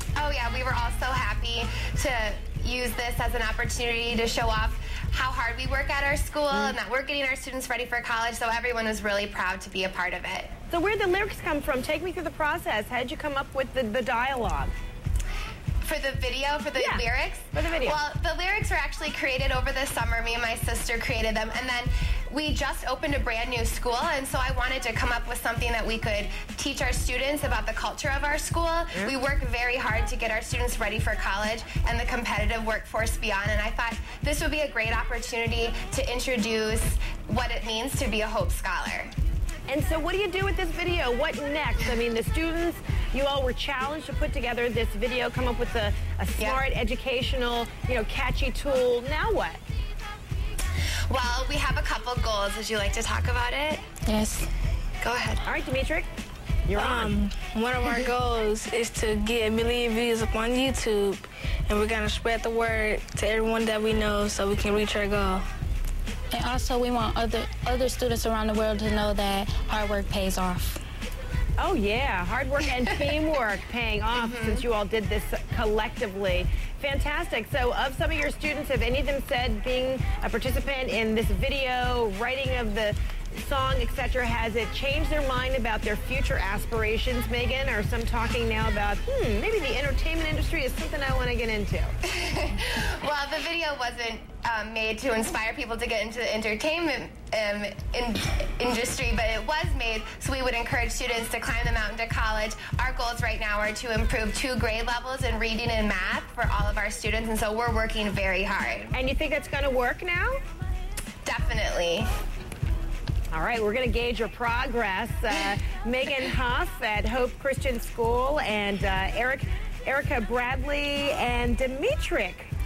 Oh, yeah, we were all so happy to use this as an opportunity to show off how hard we work at our school mm. and that we're getting our students ready for college. So everyone was really proud to be a part of it. So where did the lyrics come from? Take me through the process. How did you come up with the, the dialogue? For the video, for the yeah, lyrics? For the video. Well, the lyrics were actually created over the summer. Me and my sister created them. And then we just opened a brand new school, and so I wanted to come up with something that we could teach our students about the culture of our school. Yeah. We work very hard to get our students ready for college and the competitive workforce beyond, and I thought this would be a great opportunity to introduce what it means to be a Hope Scholar. And so what do you do with this video? What next? I mean, the students You all were challenged to put together this video, come up with a, a smart, yeah. educational, you know, catchy tool. Now what? Well, we have a couple goals. Would you like to talk about it? Yes. Go ahead. All right, Dimitri. You're um, on. One of our goals is to get a million views up on YouTube, and we're gonna spread the word to everyone that we know so we can reach our goal. And also, we want other other students around the world to know that hard work pays off. Oh yeah, hard work and teamwork paying off mm -hmm. since you all did this collectively. Fantastic. So of some of your students, have any of them said being a participant in this video, writing of the song, etc., has it changed their mind about their future aspirations, Megan? Or some talking now about, hmm, maybe the entertainment industry is something I want to get into? well, the video wasn't um, made to inspire people to get into the entertainment um, in industry, but it was made so we would encourage students to climb the mountain to college. Our goals right now are to improve two grade levels in reading and math for all of our students, and so we're working very hard. And you think it's going to work now? Definitely. All right, we're going to gauge your progress. Uh, Megan Huff at Hope Christian School and uh, Eric, Erica Bradley and Dimitrik.